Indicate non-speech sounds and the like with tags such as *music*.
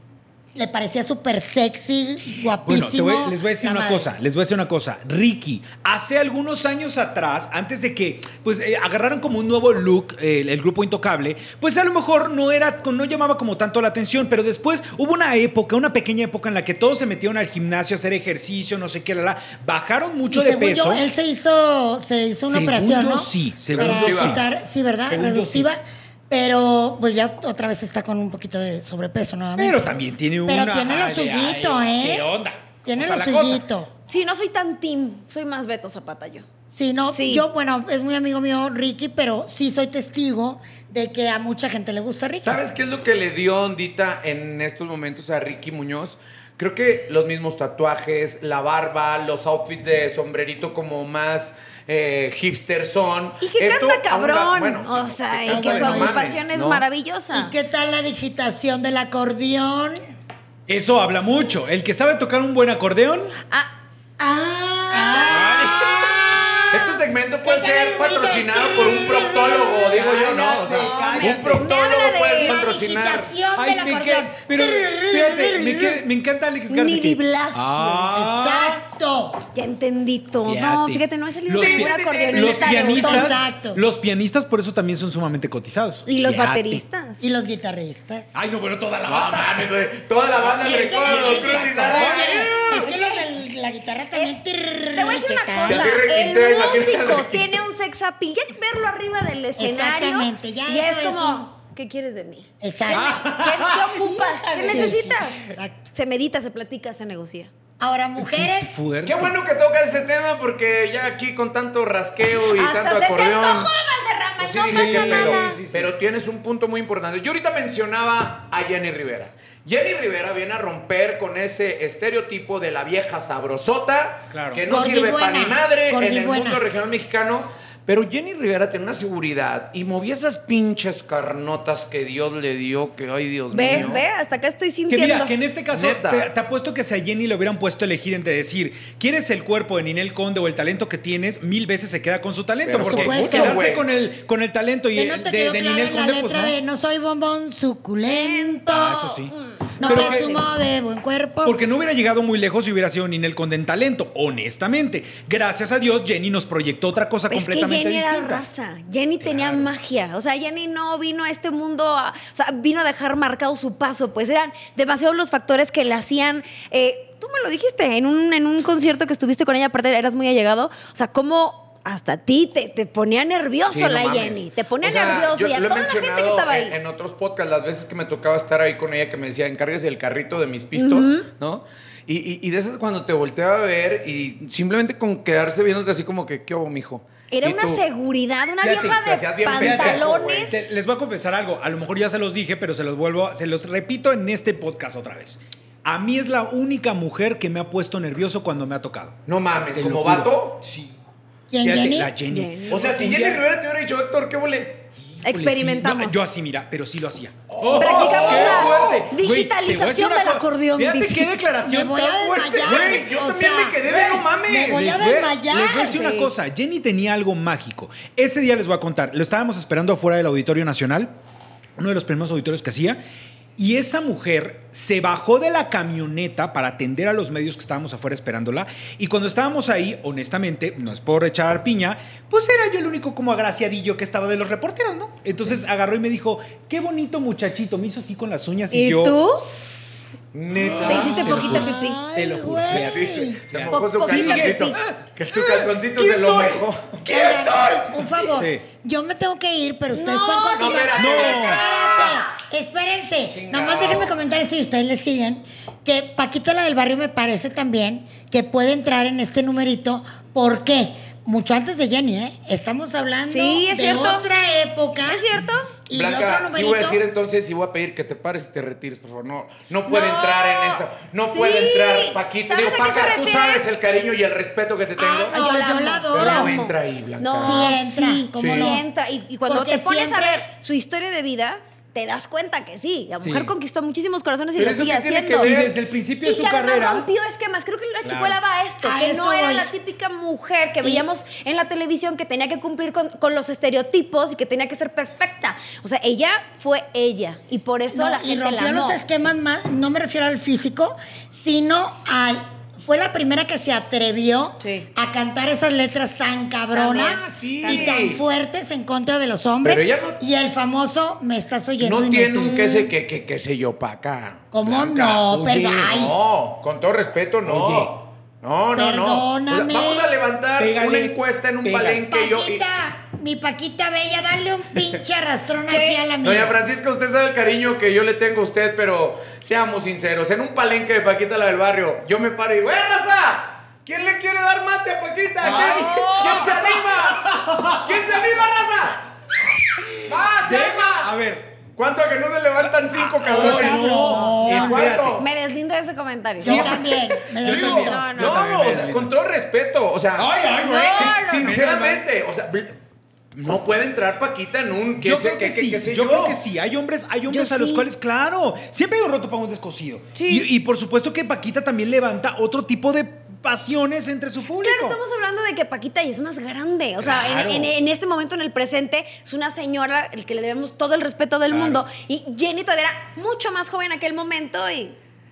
le parecía súper sexy, Bueno, guapísimo. te voy- les voy a decir la una madre. cosa, les voy a decir una cosa. Ricky, hace algunos años atrás, antes de que pues eh, agarraran como un nuevo look eh, el, el grupo Intocable, pues a lo mejor no era no llamaba como tanto la atención, pero después hubo una época, una pequeña época en la que todos se metieron al gimnasio a hacer ejercicio, no sé qué, la la, bajaron Y mucho de según peso. yo, él se hizo, se hizo una Según operación, yo, ¿no? sí, según Para yo, sí. quitar- sí, ¿verdad? Según yo, Reductiva. Pero pues ya otra vez está con un poquito de sobrepeso nuevamente. pero también tiene un Pero tiene lo suyito, ¿eh? ¿Qué onda? Tiene ¿Cómo lo está la cosa? suyito. Sí, no soy tan team, soy más Beto Zapata yo. Sí, no, Sí. yo, bueno, es muy amigo mío Ricky, pero sí soy testigo de que a mucha gente le gusta Ricky. ¿Sabes qué es lo que le dio ondita en estos momentos a Ricky Muñoz? Creo que los mismos tatuajes, la barba, los outfits de sombrerito como más eh, hipster son. Y que Esto canta a un ra- cabrón. bueno, o sí, sea, canta y que su cabrón. agrupación Mames, es ¿no? maravillosa. ¿Y qué tal la digitación del acordeón? Eso habla mucho. El que sabe tocar un buen acordeón, Ah, ah, Este segmento puede Que gane ser el bonito. patrocinado por un proctólogo, digo yo, ¿no? O sea, Cállate, un cállate. Me habla proctólogo de puede la patrocinar. digitación Ay, del me acordeón. queda- pero fíjate, me, queda- me encanta Alex Garza. Ni que- Di Blasio. Ah, Exacto. ya entendí todo. Fíjate. Fíjate, no he salido Los de pi- ningún acordeón. Los pianistas, Exacto. los pianistas por eso también son sumamente cotizados. Y los Fíjate. bateristas. Y los guitarristas. Ay, no, bueno, toda la No, banda. mames, güey, toda la banda Es que recuerda los los del- Crucis. Es que los de la guitarra también. Te voy a decir una Ya cosa, se requintea, el imagínate. músico tiene un sex appeal, ya verlo arriba del escenario, Exactamente, ya y es eso es como, ¿qué quieres *laughs* de mí? Exacto. ¿Qué, qué ocupas? ¿Qué Sí, necesitas? exacto. Se medita, se platica, se negocia. Ahora, mujeres. Fuerte. Qué bueno que tocas ese tema porque ya aquí con tanto rasqueo y tanto Hasta se te acordeón. antojó Valderrama, Pues sí, no dije, pasa ¿qué pedo? nada. Pero tienes un punto muy importante. Yo ahorita mencionaba a Jenny Rivera. Jenny Rivera viene a romper con ese estereotipo de la vieja sabrosota Claro. que no sirve Gordibuena, para ni madre en el gordibuena. mundo regional mexicano. Pero Jenny Rivera tenía una seguridad y movía esas pinches carnotas que Dios le dio, que ay Dios Ve, mío. ve, hasta acá estoy Que sintiendo. mira, que en este caso, Neta. te, te apuesto que si a Jenny le hubieran puesto a elegir entre decir, ¿quieres el cuerpo de Ninel Conde o el talento que tienes? Mil veces se queda con su talento. Pero porque por supuesto, quedarse güey. con el, con el talento y Que no el te de, quedó de claro Ninel en la Conde, letra pues no. de no soy bombón suculento. Ah, eso sí. No Pero que- presumo de buen cuerpo. Porque no hubiera llegado muy lejos si hubiera sido Ninel Conde en talento, honestamente. Gracias a Dios, Jenny nos proyectó otra cosa Es que completamente Jenny era distinta. raza, Jenny tenía magia, o sea, Jenny no vino a este mundo, a- o sea, vino a dejar marcado su paso, pues eran demasiados los factores que la hacían, eh, tú me lo dijiste, en un, en un concierto que estuviste con ella, aparte eras muy allegado, o sea, cómo hasta a ti te, te ponía nervioso Sí, no la mames. Jenny, te ponía O sea, nervioso yo y a lo he toda la gente que mencionado estaba ahí. en- En, otros podcasts, las veces que me tocaba estar ahí con ella, que me decía, encárguese el carrito de mis pistos, ¿no? Y, y- y de esas cuando te volteaba a ver y simplemente con quedarse viéndote así como que, ¿qué hago, mijo? Era Y una tú, seguridad, una Fíjate, vieja te hacías de bien pendejo, pantalones. güey. Te- les voy a confesar algo, a lo mejor ya se los dije, pero se los vuelvo, a- se los repito en este podcast otra vez. A mí es la única mujer que me ha puesto nervioso cuando me ha tocado. No mames, Te lo ¿como juro. vato? Sí. ¿Y en Fíjate, Jenny? La Jenny. Jenny. O sea, si Jenny Ya- Rivera te hubiera dicho, Héctor, ¿qué vole? Híjole, Experimentamos. sí. No, yo así, mira, pero sí lo hacía. ¡Oh, Practicamos ¡Qué la fuerte! Güey, te voy a decir digitalización una del cosa. acordeón. Fíjate dice. qué declaración Me voy a tan fuerte. desmayar. Güey, Yo O también sea, me quedé de no mames. me voy a Les voy- desmayar. Les voy a decir una Sí. cosa. Jenny tenía algo mágico. Ese día les voy a contar. Lo estábamos esperando afuera del Auditorio Nacional, uno de los primeros auditorios que hacía. Y esa mujer se bajó de la camioneta para atender a los medios que estábamos afuera esperándola. Y cuando estábamos ahí, honestamente, no es por echar piña, pues era yo el único como agraciadillo que estaba de los reporteros, ¿no? Entonces agarró y me dijo, qué bonito muchachito. Me hizo así con las uñas y, ¿Y yo... tú? Neta. Te hiciste te lo poquita juro. pipí. Ay, Te lo juro. güey. Sí, Sí, se Ya. mojó su Po- poquito calzoncito. pipí. Ah, Que su calzoncito ¿Quién se lo soy? mejó. Oigan, Un favor. Sí. Yo me tengo que ir, pero ustedes No, pueden no, continuar. no, espérate. Espérense. Chingao. Nada más déjenme comentar esto y ustedes le siguen. Que Paquita la del barrio me parece también que puede entrar en este numerito. ¿Por qué? Mucho antes de Jenny, ¿eh? Estamos hablando Sí, es de cierto. otra época. ¿Es cierto? Y de otro Blanca, numerito. sí voy a decir entonces, sí voy a pedir que te pares y te retires, por favor. No, no puede No. entrar en esto. No Sí. puede entrar, Paquita. ¿Sabes Digo, a qué Paca, se tú refiere? sabes el cariño y el respeto que te tengo. Ah, no, yo la adoro. Pero no amo. entra ahí, Blanca. No, Sí entra, sí, ¿cómo sí no? entra. Y, y cuando Porque te pones siempre- a ver su historia de vida, te das cuenta que sí. La mujer Sí. conquistó muchísimos corazones y Pero lo eso sigue qué tiene que haciendo. ver. Y desde el principio Y de su que además carrera- rompió esquemas. Creo que la Claro. chicuela va a esto, A que eso no era voy. la típica mujer que Y- veíamos en la televisión que tenía que cumplir con, con los estereotipos y que tenía que ser perfecta. O sea, ella fue ella. Y por eso No, la y gente la rompió amó. los esquemas más, no me refiero al físico, sino al. Fue la primera que se atrevió Sí. a cantar esas letras tan cabronas Ah, sí. y tan fuertes en contra de los hombres. Pero ella no- y el famoso me estás oyendo. No tiene inútil". un qué sé qué, qué, qué sé yo, Paca. ¿Cómo Blanca. no? oye, Perdón. Ay, No, con todo respeto, no. Oye. no, no, no. O Perdóname. sea, Vamos a levantar Pégale, una encuesta en un pégale. palenque. Yo, y- Paquita, mi Paquita Bella, dale un pinche arrastrón *laughs* Sí. aquí a la mía. Doña Francisca, usted sabe el cariño que yo le tengo a usted, pero seamos sinceros, en un palenque de Paquita la del barrio, yo me paro y digo, ¡Eh, raza! ¿Quién le quiere dar mate a Paquita? ¿Quién, quién se anima? ¿Quién se anima, raza? ¡Va, se anima! A ver. Ah, ¿Cuánto a que no se levantan cinco cabrones? no, no, ¿Y espérate. cuánto? Me deslindo de ese comentario. Yo también. Me Yo digo, deslindo. no, no, Yo también, o sea, Belinda. con todo respeto, o sea, Ay, ay, güey. sin- No, no, no. sinceramente, o sea, bl- no puede entrar Paquita en un qué yo sé creo que qué, qué- sí, qué sé yo, creo que sí. Hay hombres, hay hombres Yo a los sí. cuales, claro, siempre hay un roto para un descosido. Sí. Y, y por supuesto que Paquita también levanta otro tipo de pasiones entre su público. Claro, estamos hablando de que Paquita ya es más grande. O sea, en- Claro. en, en este momento, en el presente, es una señora el que le debemos todo el respeto del Claro. mundo. Y Jenny todavía era mucho más joven en aquel momento y.